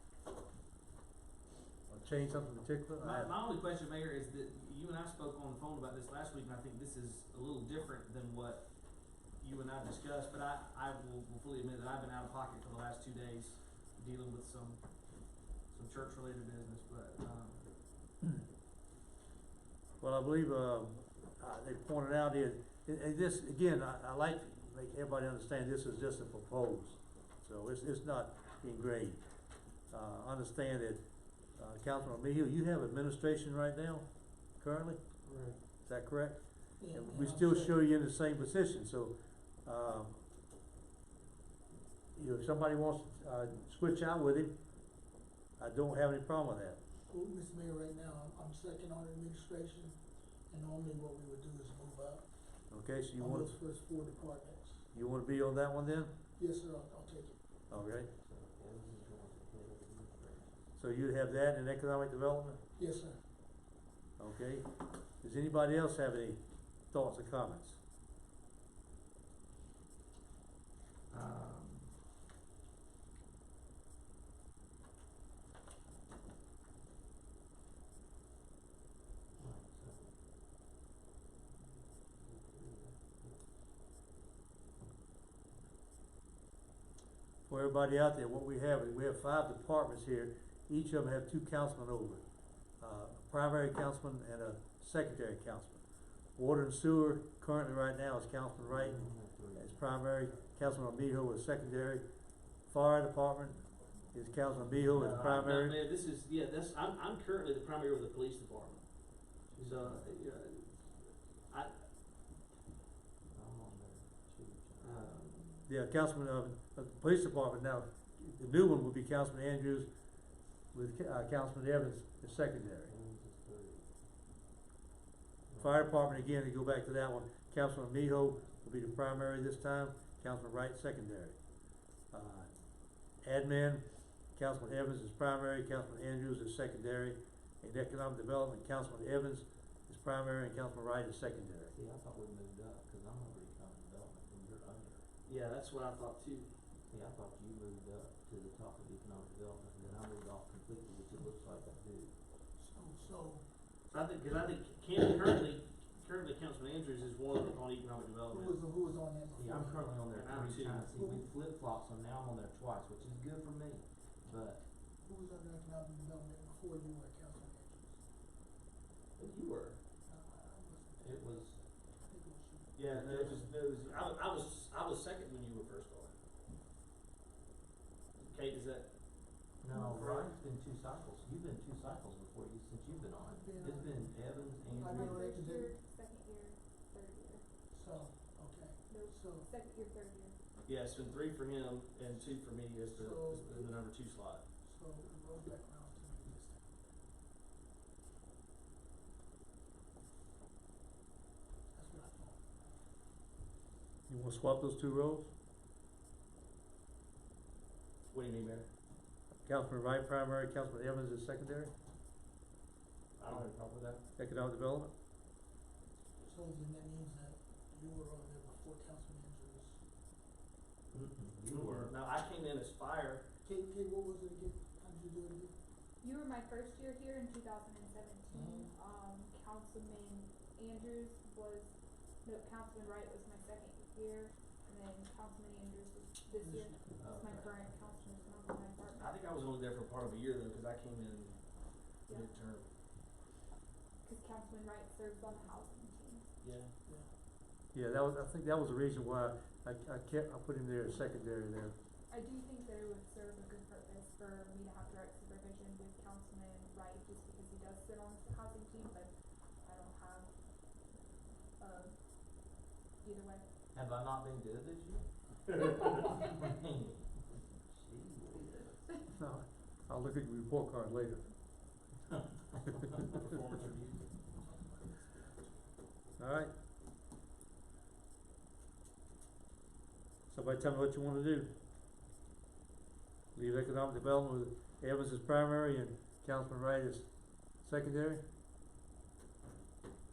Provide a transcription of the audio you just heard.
Or change something in particular? My, I- my only question, Mayor, is that you and I spoke on the phone about this last week, and I think this is a little different than what you and I discussed, but I, I will, will fully admit that I've been out of pocket for the last two days dealing with some, some church-related business, but, um, Well, I believe, uh, uh, they pointed out here, and, and this, again, I, I like to make everybody understand this is just a proposed. So it's, it's not engraved. Uh, understand that, uh, Councilman Mayhew, you have administration right now, currently, Right. is that correct? Yeah, And and we I'm still sure- show you in the same position, so, um, you know, if somebody wants, to, uh, switch out with him, I don't have any problem with that. Well, Mr. Mayor, right now, I'm, I'm second on administration, and normally what we would do is move up Okay, so you on want, those first four departments. you wanna be on that one then? Yes, sir, I'll, I'll take it. Okay, so you have that in economic development, Yes, sir. okay? Does anybody else have any thoughts or comments? Um, For everybody out there, what we have is, we have five departments here, each of them have two councilmen over it. Uh, a primary councilman and a secondary councilman. Water and sewer currently right now is Councilman Wright as primary, Councilman Miho is secondary. Fire department is Councilman Miho as uh, primary. Mayor, this is, yeah, that's, I'm, I'm currently the primary of the police department, so, uh, you know, I, um, Yeah, Councilman, uh, of the police department now, the new one would be Councilman Andrews with, Ca- uh, Councilman Evans as secondary. Fire department, again, to go back to that one, Councilman Miho will be the primary this time, Councilman Wright secondary. Uh, Admin, Councilman Evans is primary, Councilman Andrews is secondary, and economic development, Councilman Evans is primary and Councilman Wright is secondary. See, I thought we moved up, cause I'm over economic development and you're under. yeah, that's what I thought too. See, I thought you moved up to the top of economic development and then I moved off completely, which it looks like I do. So, so, So I think, cause I think Cam currently, currently Councilman Andrews is one on economic who development. was, who was on that See, before? I'm currently on there And Oh, I'm three two. times, see, we flip flops, so now I'm on there twice, which is good for me, but Who was under economic development before you were council manager? But you were. I, I wasn't there. It was, I think it was you. Yeah, no, it was, no, it was, I, wa- I was, I was second when you were first on. Kate, is that, no, Right. Ryan's been two cycles. You've been two cycles before you, since you've been on. I've been It's on. been Evans, I've been Andrew. on. First year, second year, third year. So, okay, No, so, second year, third year. yeah, it's been three for him and two for me as the, So- as the- the number two slot. so it rolls back around to me this time. That's what I thought. You wanna swap those two roles? What do you mean, Mayor? Councilman Wright primary, Councilman Evans is secondary, I don't have a problem with that. economic development? So then that means that you were on there before council managers. Mm-mm, You were. No, I came in as fire, Kate, Kate, what was it again? How did you do it again? You were my first year here in two thousand and seventeen. Um, Councilman Andrews was, no, Councilman Wright was my second year, and then Councilman Andrews was this year. That's my Okay. current councilman, so I'm on my department. I think I was only there for part of a year though, cause I came in Yeah. midterm. Cause Councilman Wright serves on the housing team. Yeah. Yeah. Yeah, that was, I think that was the reason why I, I kept, I put him there as secondary there. I do think that it would serve a good purpose for me to have direct supervision with Councilman Wright, just because he does sit on the housing team, but I don't have, uh, either way. Have I not been good this year? Gee whiz. No, I'll look at your report card later. Performance review. Alright. Somebody tell me what you wanna do. Leave economic development with Evans as primary and Councilman Wright as secondary?